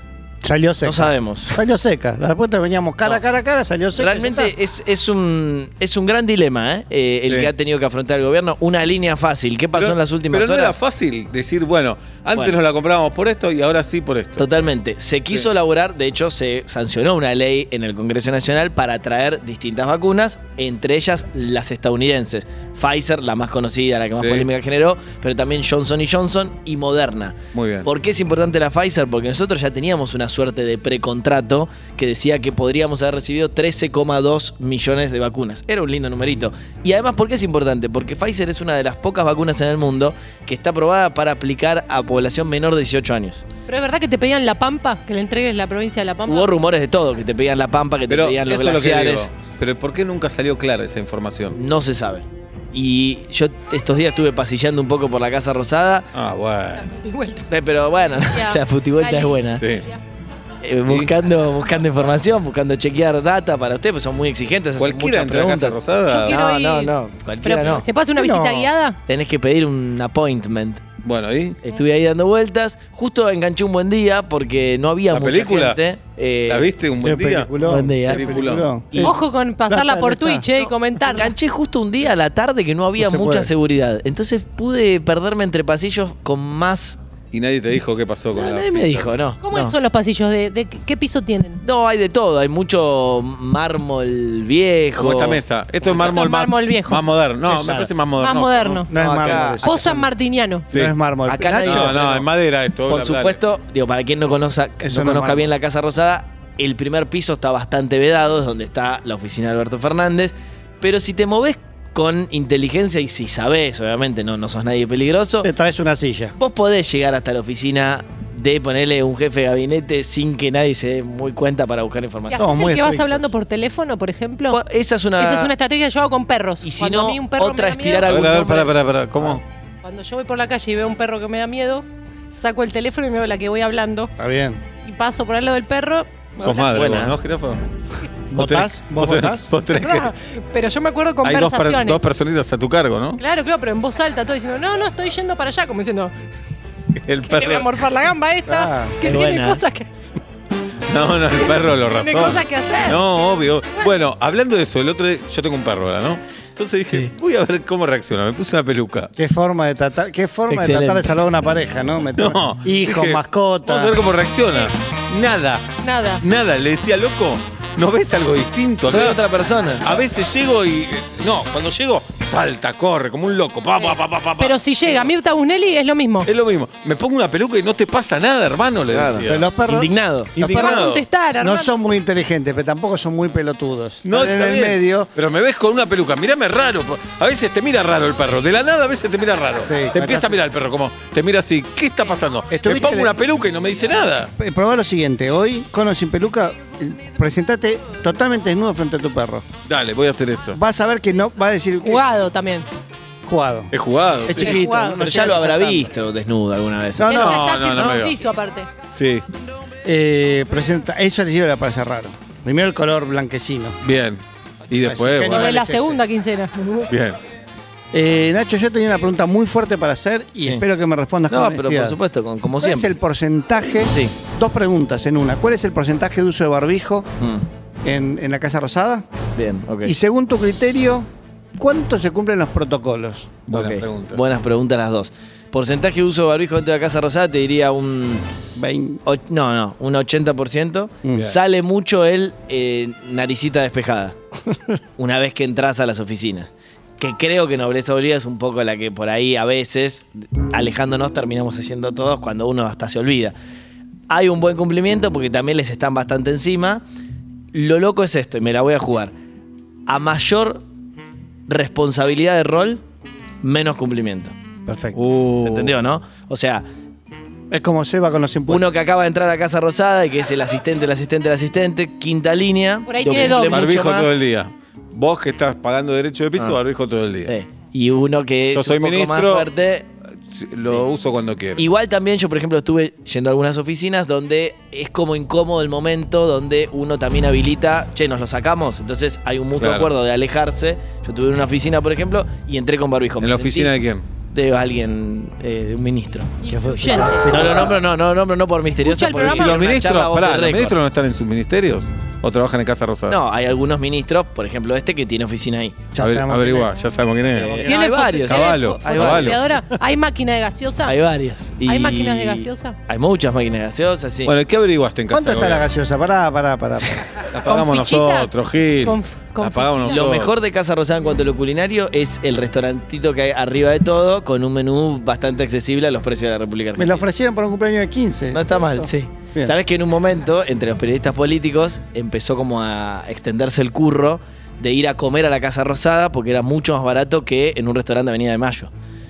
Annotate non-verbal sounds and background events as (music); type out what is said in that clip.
Salió seca. (laughs) no sabemos. Salió seca. La respuesta veníamos cara, No. cara, cara, salió seca. ya Realmente es, está. es un, es un gran dilema ¿eh? Eh, el Sí. que ha tenido que afrontar el gobierno, una línea fácil. ¿Qué pasó Pero- en las últimas Pero no era horas? fácil decir, bueno, antes Bueno. nos la comprábamos por esto y ahora sí por esto. Totalmente. Se quiso elaborar, de hecho, se sancionó una ley en el Congreso Nacional para traer distintas vacunas, entre ellas las estadounidenses. Pfizer, la más conocida, la que más Sí. polémica generó, pero también Johnson Johnson y Moderna. Muy bien. ¿Por qué es importante la Pfizer? Porque nosotros ya teníamos una suerte de precontrato que decía que podríamos haber recibido 13,2 millones de vacunas. Era un lindo numerito. Y además, ¿por qué es importante? Porque Pfizer es una de las pocas vacunas en el mundo que está aprobada para aplicar a población menor de 18 años. Pero es verdad que te pedían La Pampa, que le entregues la provincia de La Pampa. Hubo rumores de todo, que te pedían la pampa, que te Pero pedían los eso es lo que glaciares. digo. Pero ¿por qué nunca salió clara esa información? No se sabe. Y yo estos días estuve pasillando un poco por la Casa Rosada. Ah, bueno. De vuelta. Eh, Pero bueno, (laughs) Ya. la futivuelta Dale. es buena. Sí. Eh, buscando, buscando información, buscando chequear data para ustedes, pues son muy exigentes. hacen Cualquiera muchas entra a Casa preguntas. Yo Rosada. quiero No, ir. no, no, cualquiera Pero, no. ¿Se puede hacer una visita No. guiada? Tenés que pedir un appointment. Bueno, ¿y? Estuve ahí dando vueltas. Justo enganché un buen día porque no había ¿La mucha película? gente. Eh, ¿La viste un buen Qué día? peliculón, Buen día. qué Peliculón. peliculón. Y- Ojo con pasarla No está, por no Twitch eh, y comentarla. Enganché justo un día a la tarde que no había No se mucha puede. seguridad. Entonces pude perderme entre pasillos con más. Y nadie te dijo qué pasó con la. Nadie me Pfizer. dijo, no. ¿Cómo no. son los pasillos? ¿De, de qué- qué piso tienen? No, hay de todo. Hay mucho mármol viejo. Como esta mesa. Esto es mármol más. mármol viejo. Más moderno. No, me Claro. parece más moderno. Más moderno. No es No, acá- mármol. eso. O San Martiniano. Sí. No es mármol. Acá Nacho, nadie- No, no, es madera esto. Por bla, bla, supuesto, digo, para quien no conozca, Eso no no es conozca malo. bien la Casa Rosada, el primer piso está bastante vedado, es donde está la oficina de Alberto Fernández. Pero si te moves con inteligencia y si sabes, obviamente, no, no sos nadie peligroso, te traes una silla. vos podés llegar hasta la oficina de ponerle un jefe de gabinete sin que nadie se dé muy cuenta para buscar ¿Y información. No, haces el muy que vas estrictos. hablando por teléfono, por ejemplo? Bueno, Esa es una. Esa es una estrategia que yo hago con perros. Y si Cuando no, a mí un perro me otra da es tirar A miedo, ver, a ver, Algún pará, pará, pará. ¿Cómo? Cuando yo voy por la calle y veo un perro que me da miedo, saco el teléfono y me veo la que voy hablando Está bien. y paso por al lado del perro. me Sos habla- madre, (laughs) buena. vos, ¿no, Girafo? ¿Votás? ¿Vos votás? Vos tenés que. Pero yo me acuerdo Hay dos, per- conversaciones. dos personitas a tu cargo, ¿no? Claro, claro, pero en voz alta, todo diciendo, no, no, estoy yendo para allá, como diciendo, El le voy a perro. morfar la gamba a esta, Ah, que es tiene buena. cosas que hacer. No, no, el perro lo (laughs) Tiene razón. cosas que hacer. No, obvio. Bueno, hablando de eso, el otro día, yo tengo un perro ahora, ¿no? Entonces dije, voy a ver cómo reacciona. Me puse una peluca. (laughs) Qué forma de tratar, qué forma de tratar de Excelente. salvar a una pareja, ¿no? Meter- No. (laughs) Hijo, dije, mascota. Vamos a ver cómo reacciona. Nada, Nada. nada. Le decía, loco, ¿no ves algo distinto? Soy acá?" otra persona. A veces llego y. No, cuando llego, salta, corre, como un loco. Pa, pa, pa, pa, pa, pa. Pero si llega Mirta Busnelli, es lo mismo. Es lo mismo. Me pongo una peluca y no te pasa nada, hermano, le Claro. decía. Pero los perros Indignado. los Te va a indignado. contestar, no Armando. son muy inteligentes, pero tampoco son muy pelotudos. Están en está el bien, medio. Pero me ves con una peluca, mirame raro. po- A veces te mira raro el perro. De la nada a veces te mira raro. Sí, te empieza acá- a mirar el perro como, te mira así, ¿qué está pasando? Me Estuviste pongo de- una peluca y no me dice nada. Eh, Probá lo siguiente, hoy, con o sin peluca, eh, presentate totalmente desnudo frente a tu perro. Dale, voy a hacer eso. Vas a ver que no, va a decir eh, Jugado también. jugado. He jugado. Es sí. chiquito. jugado. no Pero llega ya lo a habrá saltar. visto desnudo alguna vez. No, Él no, ya está no, no me veo. circunciso, aparte. Sí, Eh, presenta, eso les lleva para cerrar. Primero el color blanquecino. bien. Y después, Así que bueno, Lo de la Adolescente. segunda quincena. bien. Eh, Nacho, yo tenía una pregunta muy fuerte para hacer y Sí. espero que me respondas No, con pero por honestidad. supuesto, con- como ¿Cuál es siempre. el porcentaje? Sí. Dos preguntas en una. ¿Cuál es el porcentaje de uso de barbijo en, en la Casa Rosada? Mm, Bien, ok. Y según tu criterio, ¿cuánto se cumplen los protocolos? Buena Ok, pregunta. Buenas preguntas las dos. Porcentaje de uso de barbijo dentro de la Casa Rosada te diría un... Vein- och- No, no, un 80%. Bien. Sale mucho el eh, naricita despejada una vez que entras a las oficinas. Que creo que Nobleza Obliga es un poco la que por ahí a veces, alejándonos, terminamos haciendo todos cuando uno hasta se olvida. Hay un buen cumplimiento porque también les están bastante encima. Lo loco es esto, y me la voy a jugar. A mayor responsabilidad de rol, menos cumplimiento. Perfecto. ¿Se entendió, no? O sea, Es como se va con los impuestos. uno que acaba de entrar a Casa Rosada y que es el asistente, el asistente, el asistente, quinta línea. Por ahí lo tiene cumple doble. mucho Barbijo más. todo el día. Vos que estás pagando derecho de piso, Ah. barbijo todo el día. Sí. Y uno que Yo es soy un poco más ministro. fuerte. Sí, Lo uso cuando quiero. Igual también yo, por ejemplo, estuve yendo a algunas oficinas donde es como incómodo el momento donde uno también habilita, che, nos lo sacamos. Entonces hay un mutuo Claro. acuerdo de alejarse. Yo tuve en una oficina, por ejemplo, y entré con barbijo. ¿En la oficina de quién? de... alguien, eh, de un ministro. Influyente. No lo nombro, no, no lo nombro, no por misterioso. Escucha el porque programa. Si los hicieron una ministros, charla off pará, the ¿los record. ministros no están en sus ministerios? ¿O trabajan en Casa Rosada? No, hay algunos ministros, por ejemplo este, que tiene oficina ahí. Ya Aver- sabemos averigua, quién ya sabemos quién es. Eh, ¿Tiene hay fo- varios. tiene Caballo, fo- hay fotocopiadora? ¿Hay máquina de gaseosa? Hay varias. Ah, ¿Hay máquinas de gaseosa? Hay muchas máquinas de gaseosa, sí. Bueno, ¿y ¿qué averiguaste en Casa ¿Cuánto está la Rosada? gaseosa? Pará, pará, pará. pará. La pagamos ¿Con fichita? nosotros, Gil. Con f- con la pagamos fichita. nosotros. Lo mejor de Casa Rosada en cuanto a lo culinario es el restaurantito que hay arriba de todo, con un menú bastante accesible a los precios de la República Me Argentina. la ofrecieron para un cumpleaños de 15. No está mal, ¿cierto? sí. Bien. Sabes que en un momento, entre los periodistas políticos, empezó como a extenderse el curro de ir a comer a la Casa Rosada porque era mucho más barato que en un restaurante de Avenida de Mayo.